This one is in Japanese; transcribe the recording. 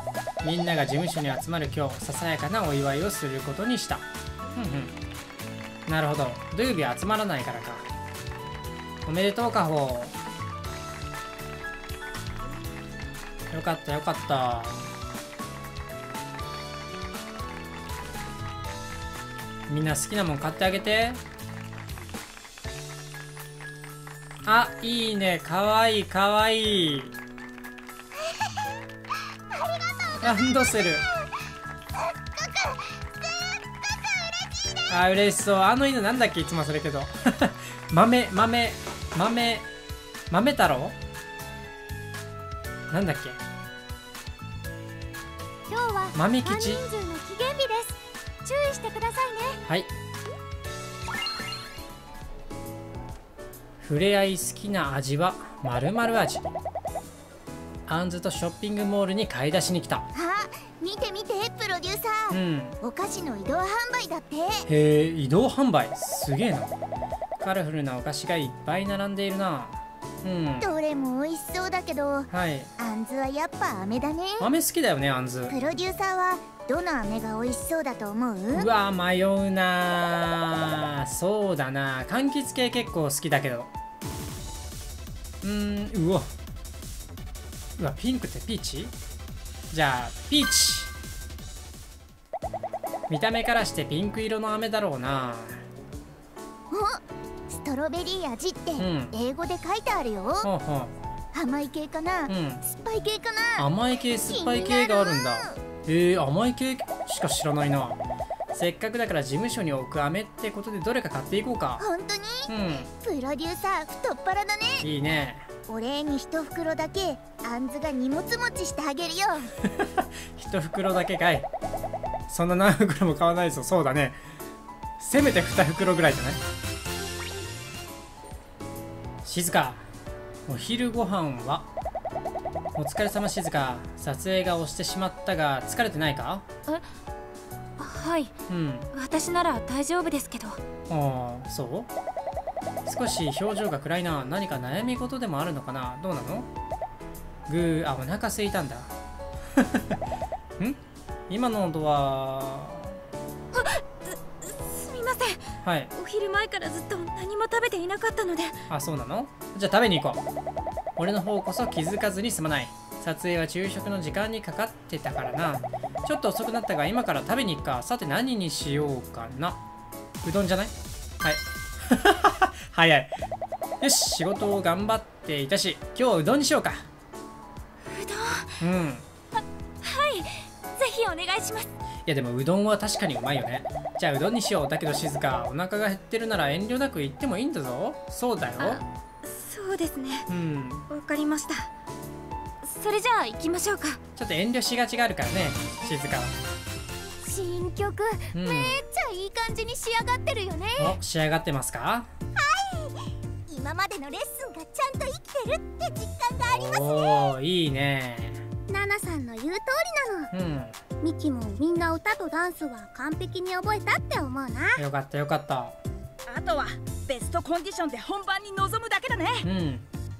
う。みんなが事務所に集まる今日ささやかなお祝いをすることにした。ふんふん。なるほど。土曜日は集まらないからか。おめでとうカホ。よかったよかった。みんな好きなもん買ってあげて。あいいね。かわいいかわいい。ランドセル。あ嬉しそう。あの犬なんだっけ？いつもそれけど。豆豆豆豆太郎？なんだっけ？今日は豆三人吉数の記念日です。注意してくださいね。はい。触れ合い好きな味はまるまる味あんずとショッピングモールに買い出しに来た。あ見て見てプロデューサうー、ん。お菓子の移動販売だって。へえ移動販売。すげえな。カラフルなお菓子がいっぱい並んでいるな。うん。どれも美味しそうだけどはい。あんずはやっぱ飴だね。豆好きだよねあんず。プロデューサーはどの飴が美味しそうだと思う？うわ迷うな。そうだな。柑橘系結構好きだけど。うーんうわうわピンクってピーチ？じゃあピーチ。見た目からしてピンク色の飴だろうな。おストロベリー味ってん。英語で書いてあるよ、ほうほ甘い系かな、ううん。酸っぱい系かな？甘い系酸っぱい系があるんだ。えー、甘い系しか知らないな。せっかくだから事務所に置く飴ってことでどれか買っていこうか。本当に？うプロデューサー太っ腹だね。んいいねお礼に一袋だけあんずが荷物持ちしてあげるよ。一袋だけかい。そんな何袋も買わないぞ。そうだね。せめて2袋ぐらいじゃない？静かお昼ご飯は？お疲れ様静か撮影が押してしまったが疲れてないか？はい。うん。私なら大丈夫ですけど。ああそう？少し表情が暗いな。何か悩み事でもあるのかな？どうなの？ぐー。あお腹空いたんだ。ん？今の音は？すみません。はい。お昼前からずっと何も食べていなかったので。あそうなの？じゃあ食べに行こう。俺の方こそ気づかずにすまない。撮影は昼食の時間にかかってたからな。ちょっと遅くなったが今から食べに行くか。さて何にしようかな。うどんじゃない？はい早い。よし仕事を頑張っていたし今日はうどんにしようか。うどん？うん。ぜひお願いします。いやでもうどんは確かにうまいよね。じゃあうどんにしようだけど静か。お腹が減ってるなら遠慮なく言ってもいいんだぞ。そうだよ。そうですね。うん。わかりました。それじゃあ行きましょうか。ちょっと遠慮しがちがあるからね静か。は新曲うん。めっちゃいい感じに仕上がってるよね。お仕上がってますか？今までのレッスンがちゃんと生きてるって実感がありますおおいいね。ナナさんの言う通りなうん。のミキもみんな歌とダンスは完璧に覚えたって思うな。よかったよかった。あとはベストコンディションで本番に臨むだけだね。うん。